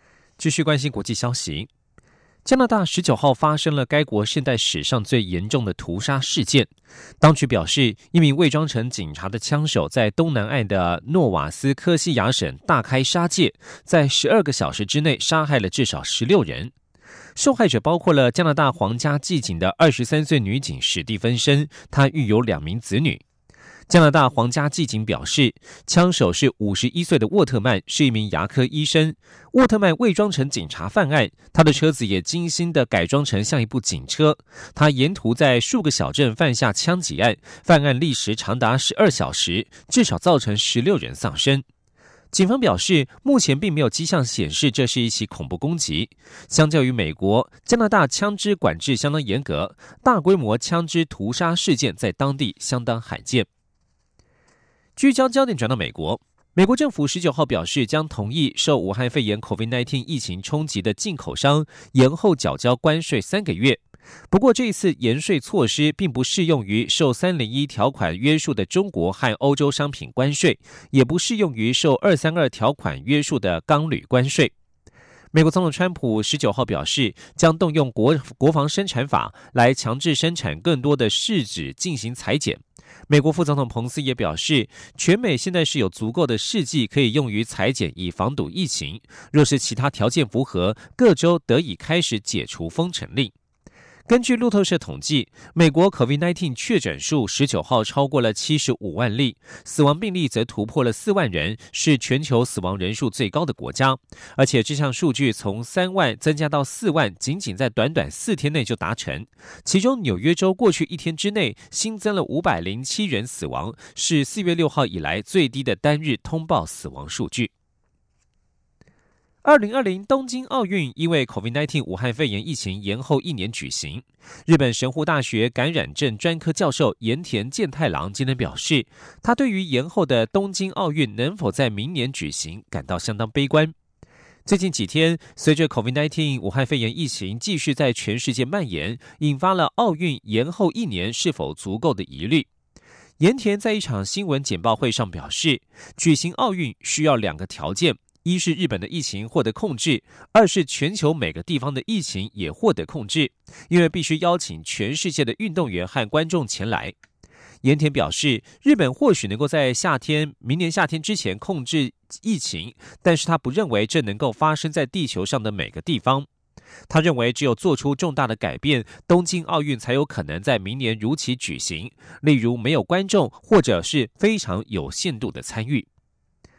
继续关心国际消息。加拿大十九号发生了该国现代史上最严重的屠杀事件。当局表示，一名伪装成警察的枪手在东南岸的诺瓦斯科西亚省大开杀戒，在十二个小时之内杀害了至少十六人。受害者包括了加拿大皇家骑警的二十三岁女警史蒂芬森，她育有两名子女。加拿大皇家骑警表示，枪手是五十一岁的沃特曼，是一名牙科医生。沃特曼伪装成警察犯案，他的车子也精心的改装成像一部警车。他沿途在数个小镇犯下枪击案，犯案历时长达十二小时，至少造成十六人丧生。警方表示，目前并没有迹象显示这是一起恐怖攻击。相较于美国，加拿大枪支管制相当严格，大规模枪支屠杀事件在当地相当罕见。聚焦焦点转到美国，美国政府十九号表示，将同意受武汉肺炎 （COVID-19） 疫情冲击的进口商延后缴交关税三个月。不过，这一次延税措施并不适用于受三零一条款约束的中国和欧洲商品关税，也不适用于受二三二条款约束的钢铝关税。美国总统川普十九号表示，将动用国国防生产法来强制生产更多的试纸进行裁剪。美国副总统彭斯也表示，全美现在是有足够的试剂可以用于裁剪，以防堵疫情。若是其他条件符合，各州得以开始解除封城令。根据路透社统计，美国 COVID-19 确诊数十九号超过了七十五万例，死亡病例则突破了四万人，是全球死亡人数最高的国家。而且这项数据从三万增加到四万，仅仅在短短四天内就达成。其中，纽约州过去一天之内新增了五百零七人死亡，是四月六号以来最低的单日通报死亡数据。二零二零东京奥运因为 COVID-19 武汉肺炎疫情延后一年举行。日本神户大学感染症专科教授盐田健太郎今天表示，他对于延后的东京奥运能否在明年举行感到相当悲观。最近几天，随着 COVID-19 武汉肺炎疫情继续在全世界蔓延，引发了奥运延后一年是否足够的疑虑。盐田在一场新闻简报会上表示，举行奥运需要两个条件。一是日本的疫情获得控制，二是全球每个地方的疫情也获得控制，因为必须邀请全世界的运动员和观众前来。盐田表示，日本或许能够在夏天，明年夏天之前控制疫情，但是他不认为这能够发生在地球上的每个地方。他认为，只有做出重大的改变，东京奥运才有可能在明年如期举行。例如，没有观众，或者是非常有限度的参与。